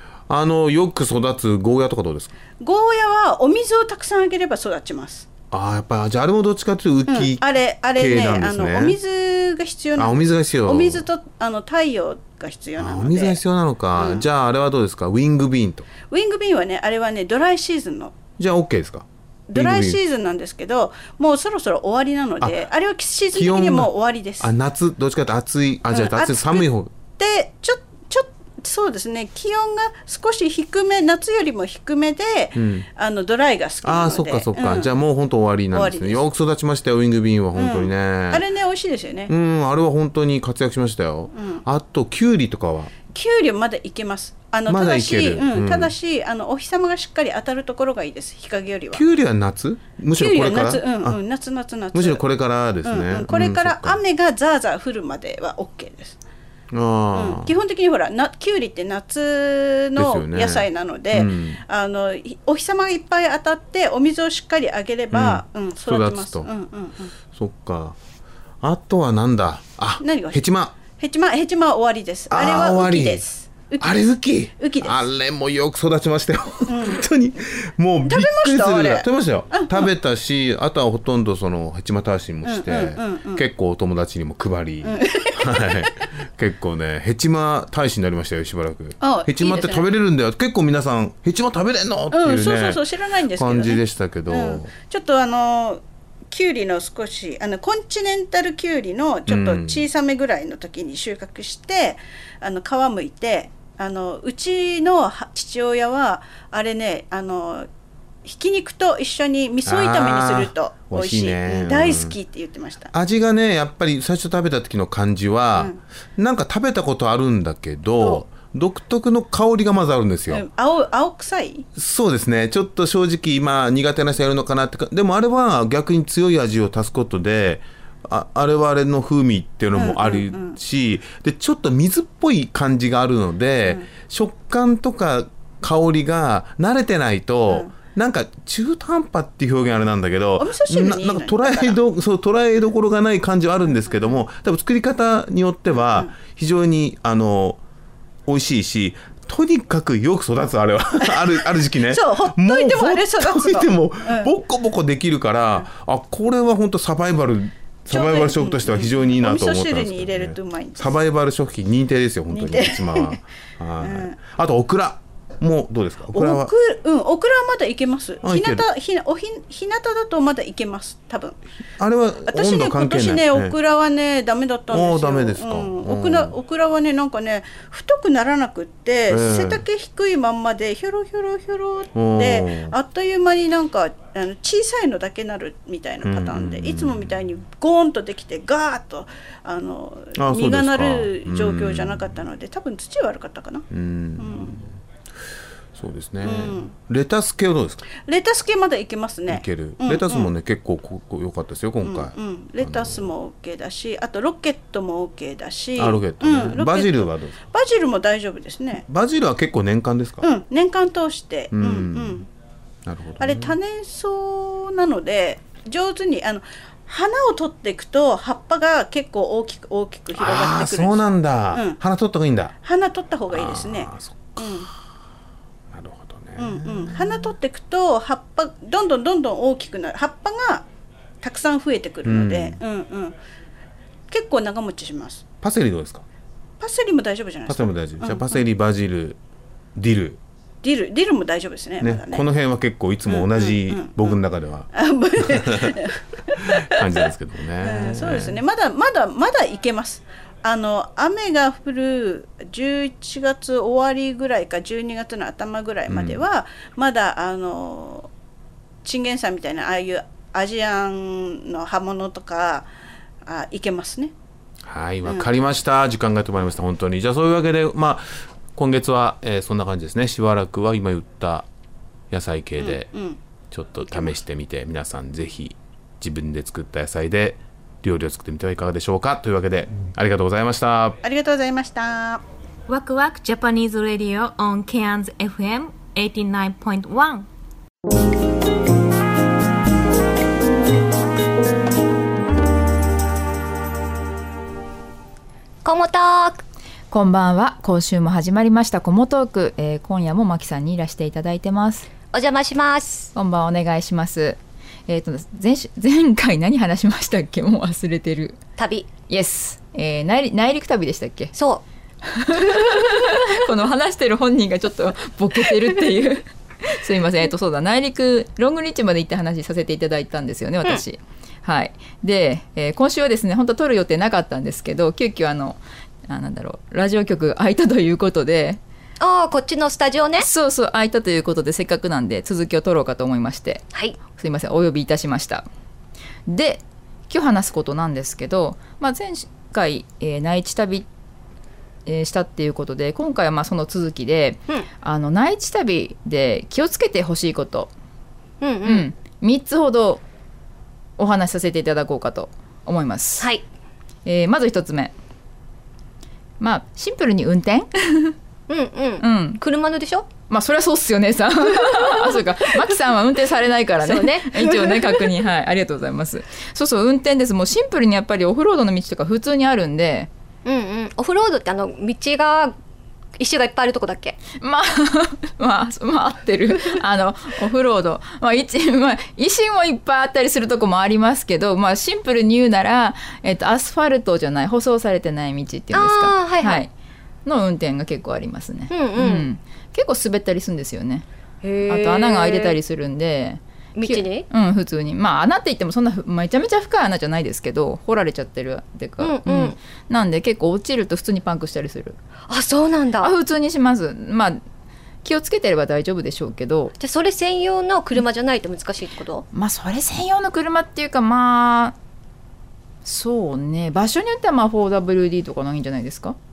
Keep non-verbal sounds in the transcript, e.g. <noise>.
あのよく育つゴーヤとかどうですかゴーヤはお水をたくさんあげれば育ちます、ああやっぱじゃああれもどっちかというとうん浮き、あれあれね系なんであすのねお水が必要なんですあお水が必要お水とあの太陽が必要なあのおで水が必要なのか、じゃああれはどうですかウィングビーンとウィングビーンはねあれはねドライシーズンのじゃあ OK ですかドライシーンズンなんですけどもうそろそろ終わりなのであれはシーズン的にもう終わりですあ夏どっちかというと暑いあじゃうんあ暑い、暑く寒い方でちょちょそうですね気温が少し低め夏よりも低めで、うんあのドライが好きなのでああそっかそっか、うんじゃあもう本当終わりなんですね終わよく育ちましたよウィングビーンは本当にね、あれね美味しいですよね、うんあれは本当に活躍しましたよ、うんあとキュウリとかは給料まだいけますあのまただだいけし、るうんうんただしあのお日様がしっかり当たるところがいいです日陰よりはキュウリは夏むしろキュこウれリかはら、夏うんあうん夏夏夏むしろこれからですね、うんうんこれから雨がザーザー降るまでは OK です、うんあ基本的にほらなきゅうりってで夏のすよね野菜なのでうんあのいお日様がいっぱい当たってお水をしっかりあげれば、うん育ちま育つす、とうんうんうん、あそっかあとはなんだあ何がヘチマヘチマヘチマは終わりですあれあー終わはウりキですウキあれウキウキですあれもよく育ちましたよ <laughs> 本当にもうびっくりするぐらい食べま食べまししたたよ食べたしあとはほとんどそのヘチマターシンもして、うんうんうんうん結構お友達にも配り、はい結構ねヘチマ大使になりましたよしばらくあヘチマっていいです食ねべれるんだよ結構皆さんヘチマ食べれんのっていうね、うんそうそうそう知らないんですけどね感じでしたけど、うんちょっとあのキュウリの少しあのコンチネンタルキュウリのちょっと小さめぐらいの時に収穫して、あの皮むいてあのうちのは父親はあれねあのひき肉と一緒に味噌炒めにするとあー美味し美味しいいねうん大好きって言ってました、味がねやっぱり最初食べた時の感じは、なんか食べたことあるんだけど独特の香りがまずあるんですよ、うん青青臭いそうですねちょっと正直今苦手な人いるのかなってかでもあれは逆に強い味を足すことでああれはあれの風味っていうのもあるし、でちょっと水っぽい感じがあるので、食感とか香りが慣れてないと、なんか中途半端っていう表現あれなんだけどお味噌汁にいいのにななんか捉えどそう捉えどころがない感じはあるんですけども、多分作り方によっては非常にあの美味しいしとにかくよく育つあれは <laughs> あるある時期ねそうほっといてもあれ育つのほっといてもうんボコボコできるから、あこれは本当サバイバルサバイバル食としては非常にいいおな味と思噌ったん汁ですけに入どれるとうまいんですサバイバル食品認定ですよ本当に認定一番は、はいあとオクラもどうですかオオクラはクうんオクラはまだいけますあい日ける向ひなおひ日向だとまだいけます多分あれは温私ね度今関係ない年ねええオクラはねダメだったんですおよーダメですかうんうんオクラオクラはねなんかね太くならなくって、ええ背丈低いまんまでひょろひょろひょろおってーあっという間になんかあの小さいのだけなるみたいなパターンで、うんうんうんいつもみたいにゴーンとできてガーッとあのあそうですか実がなる状況じゃなかったので多分土悪かったかなうん、そうですね、レタス系はどうですかレタス系まだいけますねいける、うんレタスもうんね結構ここ良かったですよ今回、うん、レタスも OK だしあとロケットも OK だしあロケットね、うんロケバジルはどうですかバジルも大丈夫ですねバジルは結構年間ですか、うん年間通して、うんううんんなるほどあれ多年草なので上手にあの花を取っていくと葉っぱが結構大きく大きく広があってあくるそうなんだ、うん花取った方がいいんだ花取った方がいいですねあーそっうんうんうん、花取っていくと葉っぱどんどんどんどん大きくなる葉っぱがたくさん増えてくるので、うんうん、結構長持ちしますパセリどうですかパセリも大丈夫じゃないでパすセリかも大事、うんじゃあパセリバジルディルディルディルも大丈夫ですねまねだねこの辺は結構いつも同じ僕の中ではあぶ感じなんですけどもね、そうですねまだまだまだいけますあの雨が降る11月終わりぐらいか12月の頭ぐらいまでは、まだあのチンゲン菜みたいなああいうアジアンの葉物とかあいけますねはいわかりました、時間が止まりました本当にじゃあそういうわけでまあ今月は、えーそんな感じですねしばらくは今言った野菜系で、うんうんちょっと試してみて皆さんぜひ自分で作った野菜で料理を作ってみてはいかがでしょうかというわけで、ありがとうございましたありがとうございましたワクワクジャパニーズラディオ on Cairns FM 89.1コモトークこんばんは今週も始まりましたコモトーク、えー今夜もマキさんにいらしていただいてますお邪魔しますこんばんはお願いしますえっ、と前し <laughs> 前回何話しましたっけもう忘れてる旅イエス、えー内陸内陸旅でしたっけそう <laughs> この話してる本人がちょっとボケてるっていう <laughs> すいませんえっ、とそうだ内陸ロングリーチまで行った話させていただいたんですよね私、はいで、えー今週はですね本当は撮る予定なかったんですけど急遽あのあなんだろうラジオ局が空いたということでああこっちのスタジオねそうそう空いたということでせっかくなんで続きを取ろうかと思いましてはいすいませんお呼びいたしましたで今日話すことなんですけど、まあ、前回、えー内地旅、えーしたっていうことで今回はまあその続きで、あの内地旅で気をつけてほしいこと、うんうんうん、3つほどお話しさせていただこうかと思います。はいえーまず1つ目、まあ、シンプルに運う転んうん、うん、車のでしょまあそりゃそうっすよ <laughs> ねさんあそうかマキさんは運転されないからねそうね一応ね確認はいありがとうございますそうそう運転ですもうシンプルにやっぱりオフロードの道とか普通にあるんでうんうんオフロードってあの道が石がいっぱいあるとこだっけまあ <laughs> まあ、そまあ合ってるあのオフロード、まあ、一まあ石もいっぱいあったりするとこもありますけど、まあ、シンプルに言うなら、えっとアスファルトじゃない舗装されてない道っていうんですかあーはいはいの運転が結構ありますね、うんうん結構滑ったりするんですよねへあーと穴が開いてたりするんで道にうん普通にまあ穴って言ってもそんなふめちゃめちゃ深い穴じゃないですけど掘られちゃってるっていうか、うんうんなんで結構落ちると普通にパンクしたりするあそうなんだあ普通にしますまあ気をつけてれば大丈夫でしょうけどじゃあそれ専用の車じゃないと難しいってことまあそれ専用の車っていうかまあそうね場所によってはまあ 4WD とかのがいいんじゃないですか